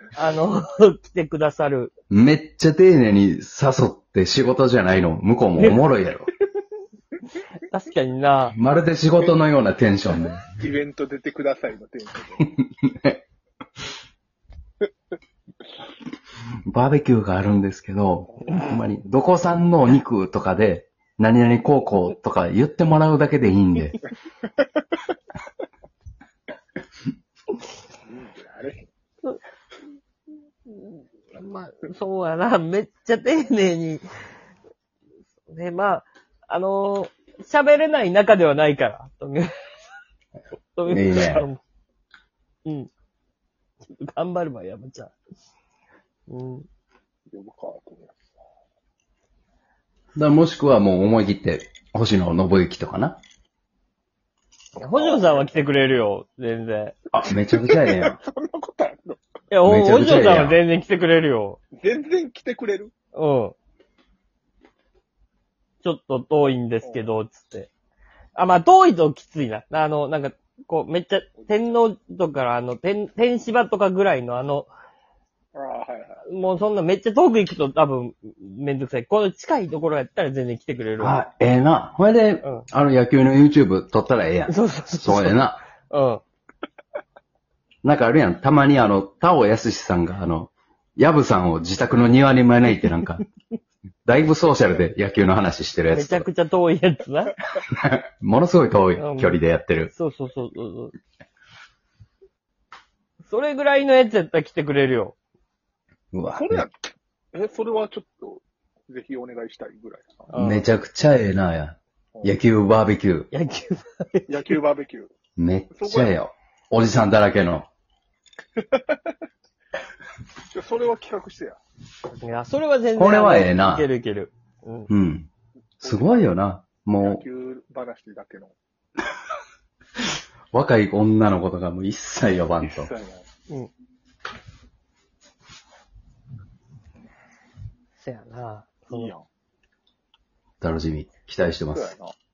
あの、来てくださる。めっちゃ丁寧に誘って仕事じゃないの。向こうもおもろいやろ。確かにな。まるで仕事のようなテンションで。イベント出てくださいのテンションで。バーベキューがあるんですけど、ほんまに、どこさんのお肉とかで、何々高校とか言ってもらうだけでいいんで。 あれまあ、そうやな。めっちゃ丁寧に。ね、まあ、あのー喋れない中ではないから。とにとにいいねあのうん。ちょっと頑張るわ、山ちゃん。うん。呼ぶか、と思うだもしくはもう思い切って、星野信之とかな。星野さんは来てくれるよ、全然。あ、めちゃくちゃえ えやん。そんなことあるのいや、おめちゃ星野くちゃさええんやんは全然来てくれるよ。全然来てくれるうん。ちょっと遠いんですけど、つって。あ、まあ、遠いときついな。あの、なんか、こう、めっちゃ、天皇とかの、あの、天、天芝とかぐらいの、あの、ああ、はいはい。もうそんなめっちゃ遠く行くと多分、めんどくさい。この近いところやったら全然来てくれるわ。あ、ええな。これでうん、あの野球の YouTube 撮ったらええやん。そうそうそう。そうや。な。うん。なんかあるやん。たまにあの、田尾康さんがあの、ヤブさんを自宅の庭に招いて なんか、だいぶソーシャルで野球の話してるやめつち。ゃくちゃ遠いやつな。ものすごい遠い距離でやってる。そうそうそうそうそう。それぐらいのやつやったら来てくれるよ。うわそれや、え、それはちょっと、ぜひお願いしたいぐらい だうんめちゃくちゃええなや。野球バーベキュー。野球。な。野球バーベキュー。めっちゃええよ。おじさんだらけの。じゃそれは企画してや。いや、それは全然。これはええないけるいける。うん。うん。すごいよな。野も球話だけの。う、若い女の子とかも一切呼ばんとそう。やなうん。せやな。いいやん。楽しみ。期待してまそうやす。な。